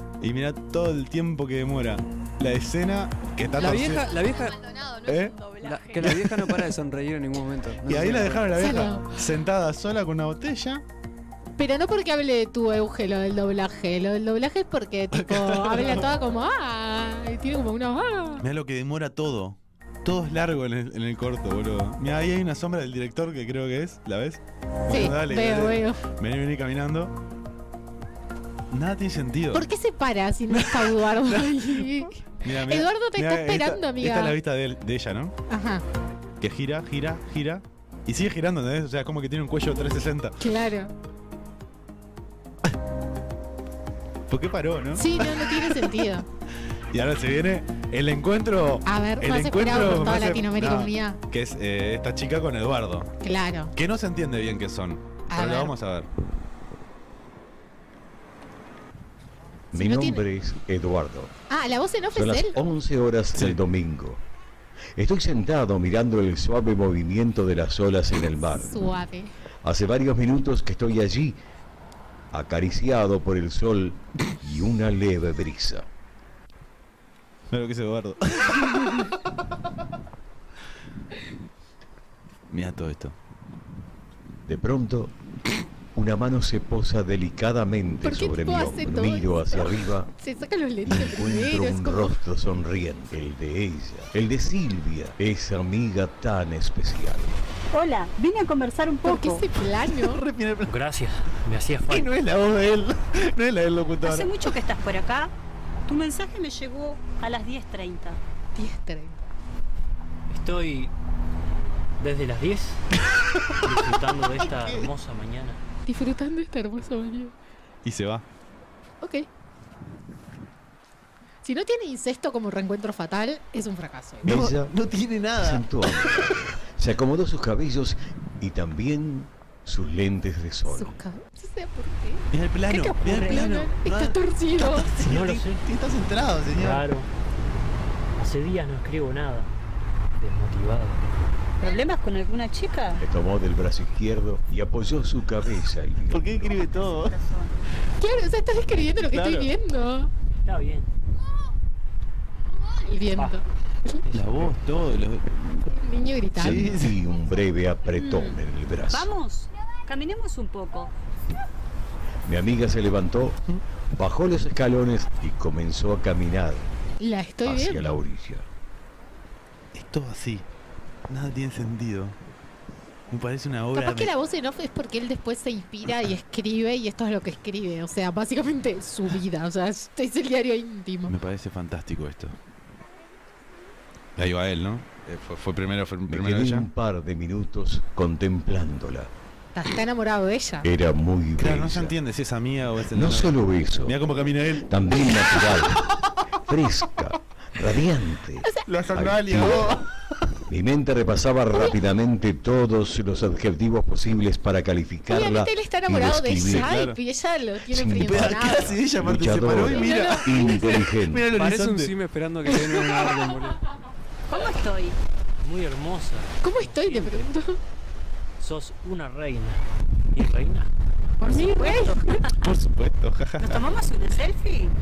Y mira todo el tiempo que demora. La escena que está La torcida. vieja, la vieja, Maldonado, no ¿Eh? es un doblaje. la- que la vieja no para de sonreír en ningún momento. No Y ahí sé la qué dejaron a la vieja Salado. sentada sola con una botella. Pero no porque hable de tu Euge, lo del doblaje. Lo del doblaje es porque, tipo, habla toda como, ah, y tiene como una vaga. Mirá lo que demora todo. Todo es largo en el, en el corto, boludo. Mira, ahí hay una sombra del director que creo que es. ¿La ves? Sí, Bueno, dale, veo, dale. veo. Vení, vení caminando. Nada tiene sentido. ¿Por qué se para si no está Eduardo ahí? Mirá, Eduardo te mirá, está esta- esperando, amiga. Esta es la vista de, él- de ella, ¿no? Ajá, Que gira, gira, gira. Y sigue girando, ¿entendés? O sea, como que tiene un cuello 360. claro. ¿Por qué paró, no? Sí, no, no tiene sentido. Y ahora se viene el encuentro. A ver, el más esperado por toda más e- Latinoamérica no, Unida. Que es eh, esta chica con Eduardo. Claro. Que no se entiende bien qué son. A pero lo ver. vamos a ver. Mi nombre es Eduardo. Ah, la voz en off Son es las él. 11 horas del domingo. Estoy sentado mirando el suave movimiento de las olas en el mar. Suave. Hace varios minutos que estoy allí, acariciado por el sol y una leve brisa. Mira lo que es Eduardo. Mira todo esto. De pronto, una mano se posa delicadamente ¿Por qué sobre tipo mi hace todo hombro. Miro hacia esto? arriba Se saca los lentes primero. Encuentro Es un como... rostro sonriente, el de ella, el de Silvia, esa amiga tan especial. Hola, vine a conversar un ¿Por "Oh, poco. qué ese plano? Gracias, me hacía Y falta. no es la voz de él. No es la del locutor. Hace mucho que estás por acá. Tu mensaje me llegó a las 10.30. 10.30. Estoy desde las 10 disfrutando de esta hermosa mañana. Disfrutando este hermoso video. Y se va. Ok. Si no tiene incesto como reencuentro fatal, es un fracaso. ella no tiene nada. se acomodó sus cabellos y también sus lentes de sol. Sus cab- No sé por qué. Mira el ¿Qué plano. te Mira el ocurre? plano. Está torcido. No lo sé. Está centrado, señor. Claro. Hace días no escribo nada. Desmotivado. ¿Problemas con alguna chica? Le tomó del brazo izquierdo y apoyó su cabeza. Y ¿Por qué escribe todo? Claro, o sea, estás describiendo lo que Claro. estoy viendo. Está bien. El viento. La voz, todo. lo- El niño gritando. sentí un breve apretón en el brazo. Vamos, caminemos un poco. Mi amiga se levantó, bajó los escalones y comenzó a caminar La estoy hacia viendo. la orilla. Es todo así. Nada tiene sentido. Me parece una obra. Capaz que de- la voz en off es porque él después se inspira y escribe y esto es lo que escribe. O sea, básicamente su vida. O sea, es, es el diario íntimo. Me parece fantástico esto. Ahí va él, ¿no? Eh, fue, fue primero, fue Me primero quedé ella. un par de minutos contemplándola. Está, está enamorado de ella. Era muy Claro, no se bella. entiende si es amiga o es No solo eso, Mira cómo camina él. también natural, fresca, radiante. Las sandalias, Mi mente repasaba rápidamente todos los adjetivos posibles para calificarla Obviamente él está y enamorado de describirla. ella claro. y ella lo tiene Sin friegonado. Casi ella aparte se Luchadora. paró y mira. inteligente, Mira el Parece un horizonte. sim esperando que le den un orden, boludo. ¿Cómo estoy? Muy hermosa. ¿Cómo estoy? Te pregunto. Sos una reina. ¿Mi reina? Por supuesto. Por supuesto, jaja. ¿Nos tomamos una selfie?